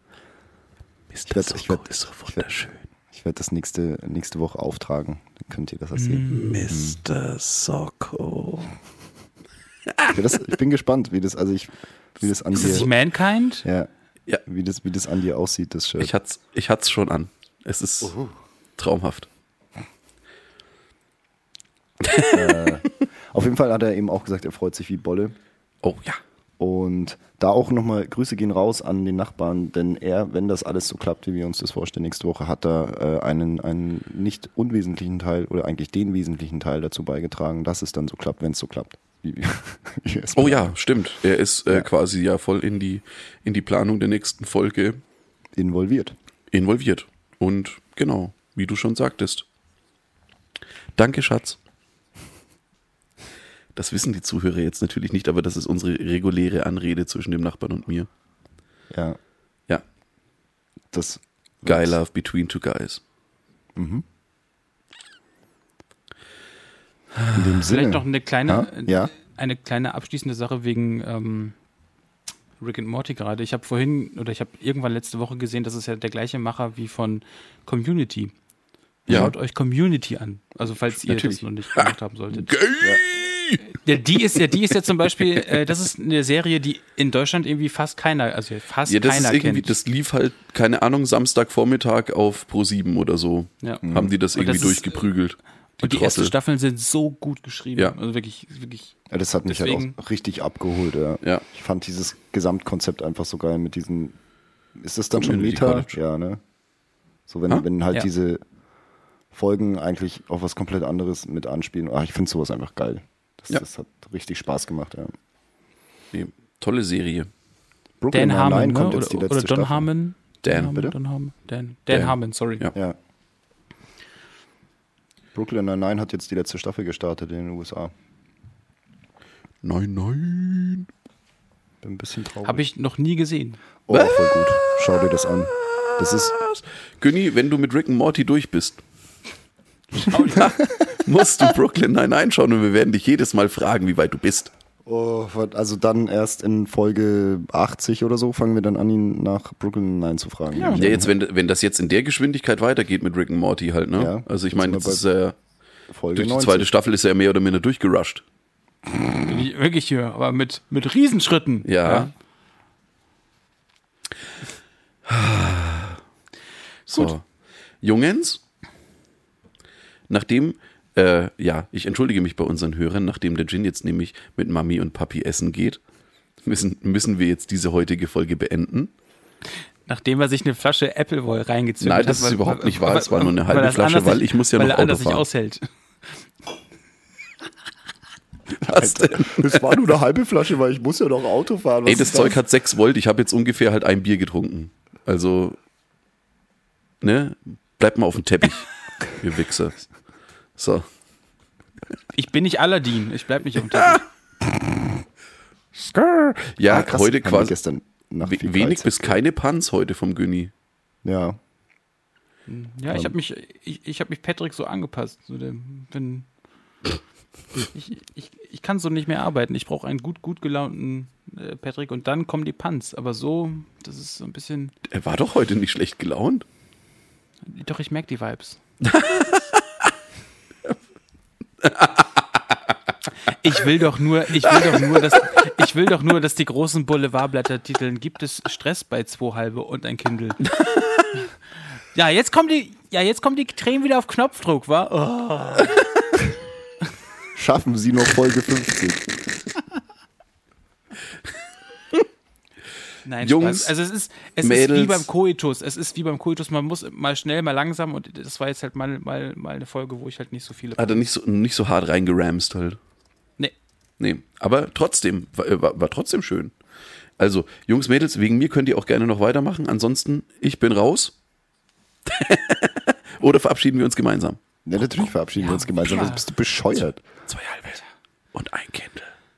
Mr. werd- ich werd- ist so ich werd- wunderschön. Ich werde das nächste, nächste Woche auftragen. Dann könnt ihr das erzählen. Mr. Socko. Ich, bin das, ich bin gespannt, wie das, also ich, wie das an Ist das dir, Mankind? ja, Ja. wie das, wie das an dir aussieht, das Shirt. Ich hat's, ich hat's schon an. Es ist traumhaft. Auf jeden Fall hat er eben auch gesagt, er freut sich wie Bolle. Oh ja. Und da auch nochmal Grüße gehen raus an den Nachbarn, denn er, wenn das alles so klappt, wie wir uns das vorstellen, nächste Woche hat er äh, einen, einen nicht unwesentlichen Teil oder eigentlich den wesentlichen Teil dazu beigetragen, dass es dann so klappt, wenn es so klappt. Wie, wie wir es Oh ja, stimmt. Er ist äh, Ja. quasi ja voll in die, in die Planung der nächsten Folge Involviert. involviert. Und genau, wie du schon sagtest. Danke, Schatz. Das wissen die Zuhörer jetzt natürlich nicht, aber das ist unsere reguläre Anrede zwischen dem Nachbarn und mir. Ja, Ja. das. Guy Love between two guys. In dem Sinne. Vielleicht noch eine kleine? Ja? eine kleine abschließende Sache wegen ähm, Rick and Morty gerade. Ich habe vorhin oder ich habe irgendwann letzte Woche gesehen, das ist ja der gleiche Macher wie von Community. Ja. Schaut euch Community an. Also falls ihr Natürlich. das noch nicht gemacht haben solltet. Gay! Ja, die ist ja, die ist ja zum Beispiel, äh, das ist eine Serie, die in Deutschland irgendwie fast keiner, also fast Ja, das keiner ist irgendwie, kennt. das lief halt, keine Ahnung, Samstagvormittag auf Pro7 oder so. ja. Haben die das irgendwie das ist- durchgeprügelt. Und die ersten. Staffeln sind so gut geschrieben. Ja. Also wirklich, wirklich. Ja, das hat mich Deswegen- halt auch richtig abgeholt. Ja. Ja. Ich fand dieses Gesamtkonzept einfach so geil mit diesen. Ist das dann schon Community Meta? College. Ja, ne? So, wenn, Ha? wenn halt Ja. diese Folgen eigentlich auf was komplett anderes mit anspielen. Ach, ich finde sowas einfach geil. Das, Ja. das hat richtig Spaß gemacht, ja. Nee, tolle Serie. Brooklyn Dan Harmon, Nine-Nine ne? kommt oder, jetzt die oder letzte John Staffel. Harmon. Dan. Bitte? Dan Harmon. Dan, Dan, Dan. Harmon, sorry. Ja. Ja. Brooklyn Nine-Nine hat jetzt die letzte Staffel gestartet in den USA. Nein, nein. Bin ein bisschen traurig. Habe ich noch nie gesehen. oh, voll gut. Schau dir das an. Das ist, Günni, wenn du mit Rick und Morty durch bist, musst du Brooklyn Nine einschauen und wir werden dich jedes Mal fragen, wie weit du bist. oh, also dann erst in Folge 80 oder so fangen wir dann an, ihn nach Brooklyn Nine zu fragen. Ja. Ja, jetzt, wenn, wenn das jetzt in der Geschwindigkeit weitergeht mit Rick und Morty halt, ne? Ja. Also ich meine, Jetzt ist er, Folge durch die 90. zweite Staffel ist er mehr oder minder durchgerusht. Wirklich hier, aber mit, mit Riesenschritten. Ja. So. Jungens, nachdem, äh, ja, ich entschuldige mich bei unseren Hörern, nachdem der Gin jetzt nämlich mit Mami und Papi essen geht, müssen, müssen wir jetzt diese heutige Folge beenden. Nachdem er sich eine Flasche Appleboy reingezündet Nein, hat. das ist weil- überhaupt nicht wahr. weil- Es war nur eine halbe weil Flasche, weil ich muss ja weil noch er anders Auto nicht fahren. aushält. Was denn? Das war nur eine halbe Flasche, weil ich muss ja noch Auto fahren. Was Ey, das ist Zeug hat 6 Volt, ich habe jetzt ungefähr halt ein Bier getrunken. Also, ne? Bleibt mal auf dem Teppich, ihr Wichser. So. Ich bin nicht Aladdin, ich bleib nicht auf dem Teppich. Ja, Ah, krass, heute quasi gestern we- wenig Freizeit. bis keine Panz heute vom Günni. Ja, Ja, ich habe mich, ich, ich habe mich Patrick so angepasst. So der, bin, ich, ich, ich kann so nicht mehr arbeiten. Ich brauche einen gut, gut gelaunten äh, Patrick und dann kommen die Punts. Aber so, das ist so ein bisschen. Er war doch heute nicht schlecht gelaunt. Doch, ich merke die Vibes. Ich will doch nur, ich will doch nur, dass, ich will doch nur, dass die großen Boulevardblätter titeln, gibt es Stress bei zwei halbe und ein Kindle. Ja, jetzt kommen die, ja, jetzt kommen die Tränen wieder auf Knopfdruck, wa? Oh. schaffen sie noch Folge 50. Nein, Jungs, Spaß. also es ist, es ist Mädels. wie beim Koitus. Es ist wie beim Koitus. Man muss mal schnell, mal langsam und das war jetzt halt mal, mal, mal eine Folge, wo ich halt nicht so viele. Hat er nicht so, nicht so hart reingeramst halt. Nee. Nee, aber trotzdem, war, äh, war, war trotzdem schön. Also, Jungs, Mädels, wegen mir könnt ihr auch gerne noch weitermachen. Ansonsten, ich bin raus. Oder verabschieden wir uns gemeinsam? Ja, natürlich verabschieden wir uns gemeinsam. klar. Was bist du bescheuert? Zwei halbe und ein Kindle.